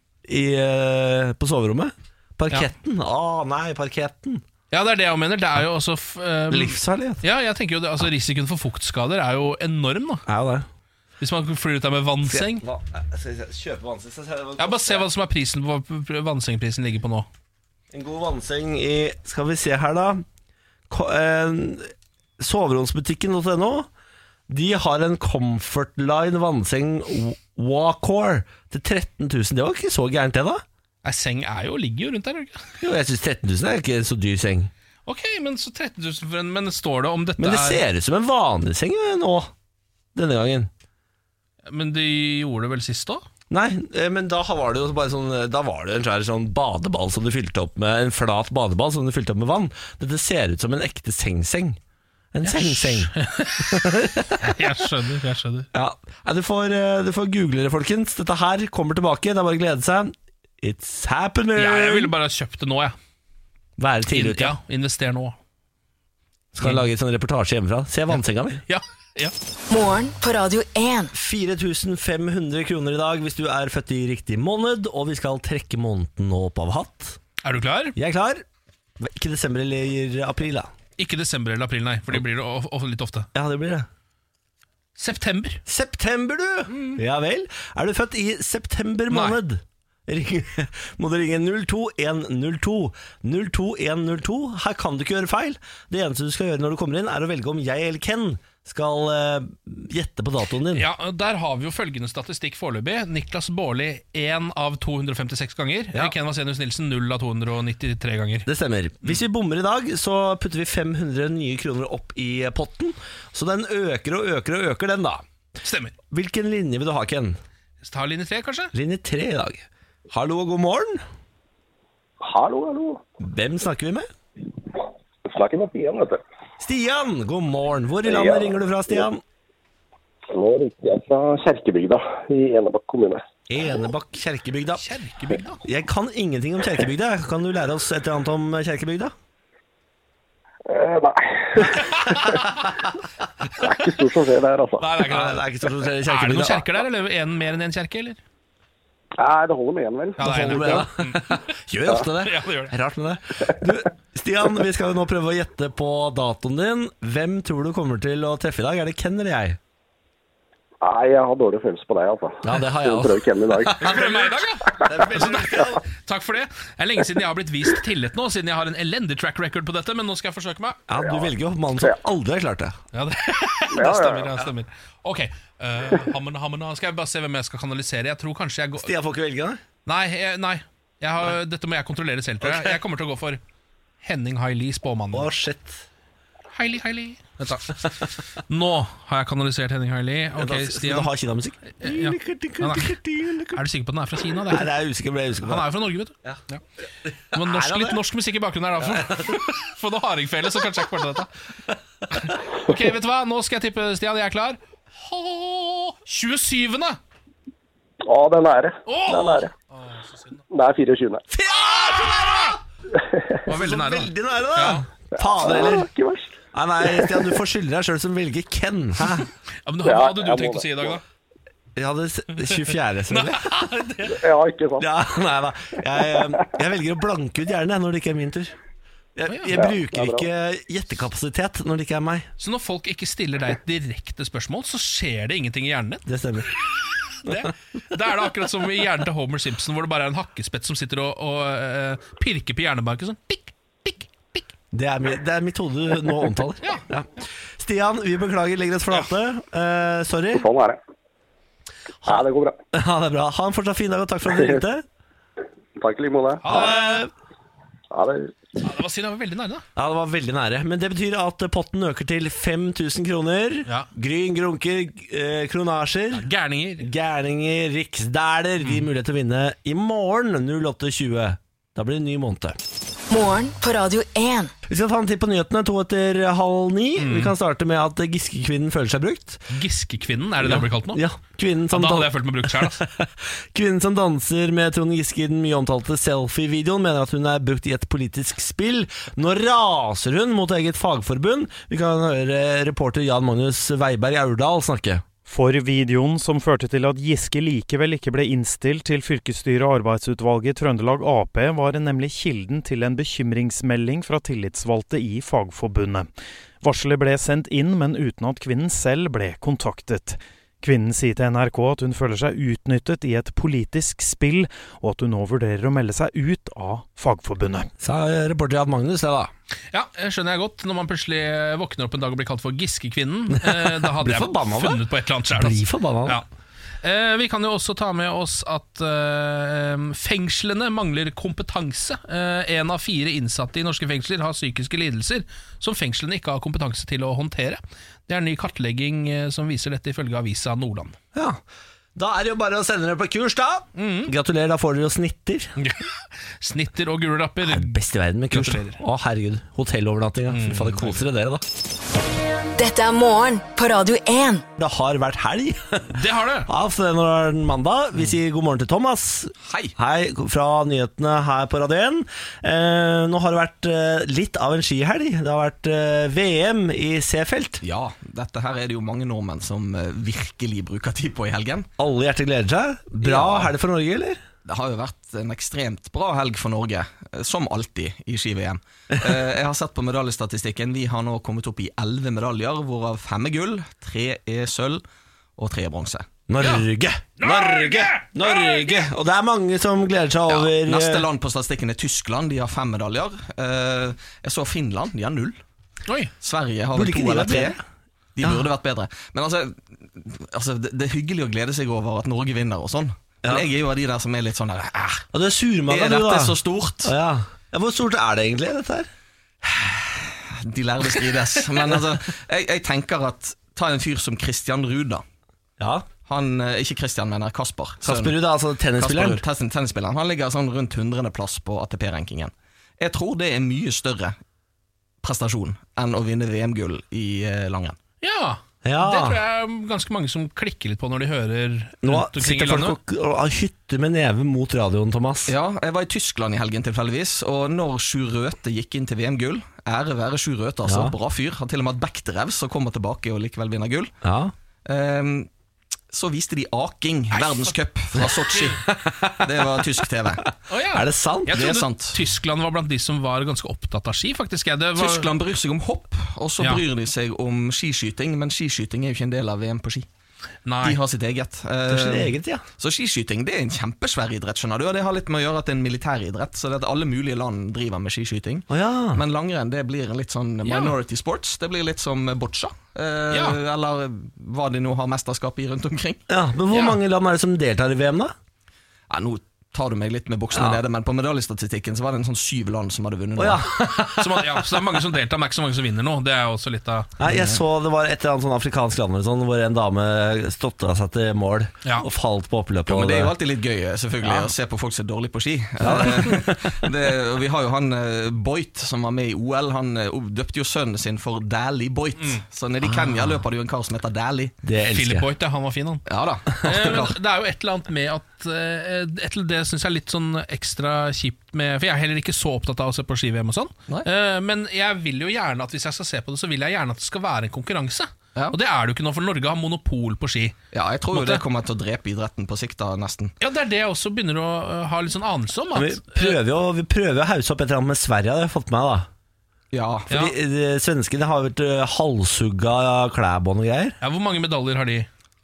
i, eh, på soverommet. Parketten. Å nei, parketten. ja, det er det jeg mener. Det er jo også f- eh, Livsfarlig. vet du. ja, jeg tenker jo det, altså Risikoen for fuktskader er jo enorm, da. Er jo det. Hvis man flyr ut der med vannseng. Hva, skal vi se, kjøpe vannseng skal vi se hva det Ja, Bare se hva koster. som er prisen på hva vannsengprisen ligger på nå. En god vannseng i Skal vi se her, da. Ko- eh, Soveromsbutikken.no. De har en Comfortline vannseng w- Wacore til 13 000. Det var ikke så gærent, det, da? Nei, Seng er jo, ligger jo rundt der. ikke? Jo, jeg syns 13 000 er ikke en så dyr seng. Ok, men så 13 000 for en Men står det om dette Men det er ser ut som en vanlig seng eh, nå. Denne gangen. Men de gjorde det vel sist òg? Nei, eh, men da var det jo bare sånn eh, Da var det jo en svær sånn badeball som du fylte opp med En flat badeball som du fylte opp med vann. Dette ser ut som en ekte sengseng. En sengseng. Jeg skjønner. jeg skjønner Ja, Nei, du, får, eh, du får google det, folkens. Dette her kommer tilbake. Det er bare å glede seg. It's happening! ja, Jeg ville bare ha kjøpt det nå, jeg. Være In, tidlig ute. ja, Invester nå. Skal jeg lage en sånn reportasje hjemmefra. Se vannsenga mi. Ja, ja. Morgen på Radio 1. 4500 kroner i dag hvis du er født i riktig måned, og vi skal trekke måneden nå opp av hatt. Er du klar? Jeg er klar. Ikke desember eller april, da. Ikke desember eller april, nei. For det blir det of- of- litt ofte. Ja, det blir det. September. September, du! Ja vel. Er du født i september Mm. Nei. måned? Ring, må du ringe 02102. 02102. Her kan du ikke gjøre feil. Det eneste du skal gjøre når du kommer inn, er å velge om jeg eller Ken skal eh, gjette på datoen din. Ja, Der har vi jo følgende statistikk foreløpig. Niklas Baarli én av 256 ganger. Ja. Ken Vasenius Nilsen null av 293 ganger. Det stemmer. Hvis vi bommer i dag, så putter vi 500 nye kroner opp i potten. Så den øker og øker og øker, den da. Stemmer. Hvilken linje vil du ha, Ken? Ta linje tre, kanskje? Linje tre i dag. Hallo og god morgen. Hallo, hallo. Hvem snakker vi med? Snakker med Stian, vet du. Stian, god morgen. Hvor i landet Ja. ringer du fra, Stian? Nå ringer jeg fra Kjerkebygda i Enebakk kommune. Enebakk kjerkebygda. Kjerkebygda. Jeg kan ingenting om kjerkebygda. Kan du lære oss et eller annet om kjerkebygda? Eh, nei. det er ikke stort som skjer der, altså. Nei, det er ikke Nei, det. det er ikke stort som skjer i Er det noen kjerkebygda. kjerker der, eller en, mer enn én kjerke? eller? Nei, det holder med én, vel. Ja, det er Holder en, med det. Mm. Gjør ofte det. Ja, det gjør det. Rart med det. Du, Stian, vi skal jo nå prøve å gjette på datoen din. Hvem tror du kommer til å treffe i dag? Er det Ken eller jeg? Nei, jeg har dårlig følelse på deg, altså. Ja, det har jeg Så også. prøver Ken i dag. Skal vi prøve meg i dag, da? Takk for det. Det er lenge siden jeg har blitt vist tillit nå, siden jeg har en elendig track record på dette, men nå skal jeg forsøke meg. Ja, du velger jo mannen som aldri har klart det. Ja, det, det stemmer. det stemmer Ok, eh, hammen, hammen, nå skal jeg bare se hvem jeg skal kanalisere. Jeg tror kanskje jeg går Stian får ikke velge, nei? Nei, jeg, nei. Jeg har, dette må jeg kontrollere selv, tror jeg. Jeg kommer til å gå for Henning Haili, spåmannen. Å, shit. Haili, Haili. Vent, da. Nå har jeg kanalisert Henning Haili. Ok, Skal- Skal Stian. Eh, du ha kinamusikk? Ja. Er du sikker på at den er fra Kina? Det Nei, er det er jeg usikker, ble jeg usikker på. han er jo fra Norge, vet du. Ja. Det var norsk, han litt det? norsk musikk i bakgrunnen her, da. For, for noe hardingfele, så kanskje jeg ikke klarte dette. Ok, vet du hva? Nå skal jeg tippe, Stian. Jeg er klar. Åh, 27. Å, det er nære. Åh! Det er nære. Det er 24. Var veldig nære, da. Veldig nære, da! Fader, Det eller? var Ah, ikke verst. Nei, Ah, nei, Stian, du får skylde deg sjøl som velger Ken. Hæ? Ja, men, hva hadde du jeg må tenkt å det. si i dag, da? Jeg hadde s- 24, selvfølgelig. Ja, ikke sant. Ja, nei da. Jeg, eh, jeg velger å blanke ut hjernen jeg, når det ikke er min tur. Jeg, jeg bruker ikke gjettekapasitet når det ikke er meg. Så når folk ikke stiller deg et direkte spørsmål, så skjer det ingenting i hjernen din. Det stemmer. Det, da er det akkurat som i hjernen til Homer Simpson, hvor det bare er en hakkespett som sitter og, og eh, pirker på hjernebarken sånn. Tikk, tikk, tikk. Det er, mi- det er mitt hode du nå omtaler. Ja. Stian, vi beklager, legger oss flate. Eh, sorry. Sånn er det. Ja, det går bra. Ha det bra. Ha en fortsatt fin dag, og takk for at du ringte. Takk i like måte. Eh, Ha det. Ja, det var synd, jeg var veldig nære, da. Ja, det var veldig nære. Men det betyr at potten øker til 5000 kroner. Ja. Gryn, grunker, eh, kronasjer. Gærninger. Gærninger, riksdæler. Vi Mm. har mulighet til å vinne i morgen 08.20. Da blir det en ny måned. Morgen på Radio 1. Vi skal ta en titt på nyhetene to etter halv ni. Mm. Vi kan starte med at Giske-kvinnen føler seg brukt. Giskekvinnen, er det det det blir kalt nå? Ja, kvinnen som, Da hadde dan jeg følt meg brukt sjøl, altså. kvinnen som danser med Trond Giske i den mye omtalte selfie-videoen, mener at hun er brukt i et politisk spill. Nå raser hun mot eget fagforbund. Vi kan høre reporter Jan Magnus Weiberg Aurdal snakke. For videoen som førte til at Giske likevel ikke ble innstilt til fylkesstyret og arbeidsutvalget i Trøndelag Ap, var nemlig kilden til en bekymringsmelding fra tillitsvalgte i Fagforbundet. Varselet ble sendt inn, men uten at kvinnen selv ble kontaktet. Kvinnen sier til NRK at hun føler seg utnyttet i et politisk spill, og at hun nå vurderer å melde seg ut av Fagforbundet. Sa reporter Jan Magnus det, da. Ja, jeg skjønner jeg godt. Når man plutselig våkner opp en dag og blir kalt for Giskekvinnen, eh, da hadde Blir jeg forbanna, da. funnet på et eller annet sjøl. Blir forbanna. Ja. Eh, vi kan jo også ta med oss at eh, fengslene mangler kompetanse. Én av fire innsatte i norske fengsler har psykiske lidelser som fengslene ikke har kompetanse til å håndtere. Det er en ny kartlegging eh, som viser dette, ifølge avisa Nordland. Ja. Da er det jo bare å sende dere på kurs, da. Mm. Gratulerer, da får dere jo snitter. Snitter og gule rapper. Det er best i verden med kurs. Gratulerer. Å, herregud. Hotellovernatting, Mm. ja. Fy fader, koser dere, dere, da. Dette er morgen på Radio 1. Det har vært helg. Det har det! Ja, for nå er det mandag. Vi sier god morgen til Thomas. Hei. Hei, fra nyhetene her på Radio 1. Eh, nå har det vært eh, litt av en skihelg. Det har vært eh, VM i C-felt. Ja, dette her er det jo mange nordmenn som eh, virkelig bruker tid på i helgen. Alle hjerter gleder seg. Bra Ja. helg for Norge, eller? Det har jo vært en ekstremt bra helg for Norge, eh, som alltid i ski-VM. Eh, Jeg har sett på medaljestatistikken. Vi har nå kommet opp i elleve medaljer, hvorav fem er gull, tre er sølv og tre er bronse. Norge! Norge! Norge! Og det er mange som gleder seg Ja, over eh, neste land på statistikken er Tyskland, de har fem medaljer. Eh, Jeg så Finland, de har null. Oi, Sverige har Burde vel ikke to de eller vært tre. bedre? De burde vært bedre. Men altså, altså det, det er hyggelig å glede seg over at Norge vinner og sånn. Men jeg er jo av de der som er litt sånn der "Æh, Og det er surmaga, Er du, da. dette så stort? Å, ja. ja, Hvor stort er det egentlig, dette her? De lærde strides. Men altså, jeg, jeg tenker at ta en fyr som Christian Ruud, da. Ja. Han, eh, ikke Christian, mener Kasper. Sønnen. Kasper Ruud, altså Kasper tennisspilleren. Ruud, tennis- tennisspilleren. Han ligger sånn rundt 100. plass på ATP-rankingen. Jeg tror det er en mye større prestasjon enn å vinne VM-gull i eh, langrenn. ja. Ja. Det tror jeg er ganske mange som klikker litt på når de hører Nå rundt omkring sitter i folk landet. og, og og hytter med neven mot radioen, Thomas. Ja, jeg var i Tyskland i helgen tilfeldigvis, og når Sjur Røthe gikk inn til VM-gull Ære være Sjur Røthe, altså. Ja. Bra fyr. Har til og med hatt backdrev som kommer tilbake og likevel vinner gull. Ja. Ehm, så viste de aking, verdenscup fra Sotsji. Det var tysk TV. Å, ja. Er det sant? Jeg Det er trodde sant. Tyskland var blant de som var ganske opptatt av ski, faktisk. Jeg. Det var, Tyskland bryr seg om hopp, og så Ja. bryr de seg om skiskyting, men skiskyting er jo ikke en del av VM på ski. Nei. De har sitt eget. Det er sitt Ehm, eget, ja. Så skiskyting det er en kjempesvær idrett, skjønner du, og det har litt med å gjøre at det er en militæridrett, så det er at alle mulige land driver med skiskyting. Å ja. Men langrenn det blir en litt sånn minority sports. Det blir litt som boccia, eh, Ja. eller hva de nå har mesterskap i rundt omkring. ja. Men hvor Ja. mange land er det som deltar i VM, da? Ja, nå tar du meg litt med buksene nede, men på medaljestatistikken så var det en sånn syv land som hadde vunnet. nå. Så, man- ja, så det er mange som deltar, men det er ikke så mange som vinner nå. Det er jo også litt av Nei, jeg så det var et eller annet sånn afrikansk land eller sånn, hvor en dame stotra seg til mål Ja. og falt på oppløpet. Jo, men og Det er jo det- alltid litt gøy eh, selvfølgelig å se på folk som er dårlige på ski. Eh, det, og vi har jo han eh, Boit som var med i OL. Han eh, døpte jo sønnen sin for Dæhlie Boit. Mm. Så nede i Ah. Kenya løper det jo en kar som heter Dæhlie. det elsker Philip jeg. Boyt, ja, han var fin, han. Ja da. Eh, men det er jo et eller annet med at eh, et eller Det syns jeg er litt sånn ekstra kjipt med For jeg er heller ikke så opptatt av å se på ski-VM og sånn. Nei. Eh, men jeg vil jo gjerne at hvis jeg skal se på det, så vil jeg gjerne at det skal være en konkurranse. Ja. Og det er det jo ikke nå, for Norge har monopol på ski. Ja, jeg tror jo Måtte- det kommer til å drepe idretten på sikt, da, nesten. Ja, Det er det jeg også begynner å eh, ha litt sånn anelse om. Men Vi At, prøver jo vi prøver å hause opp et eller annet med Sverige, det har jeg fått med meg. da Ja, Ja. Fordi eh, Svenskene har vært eh, halshugga klærbånd og greier. ja, Hvor mange medaljer har de?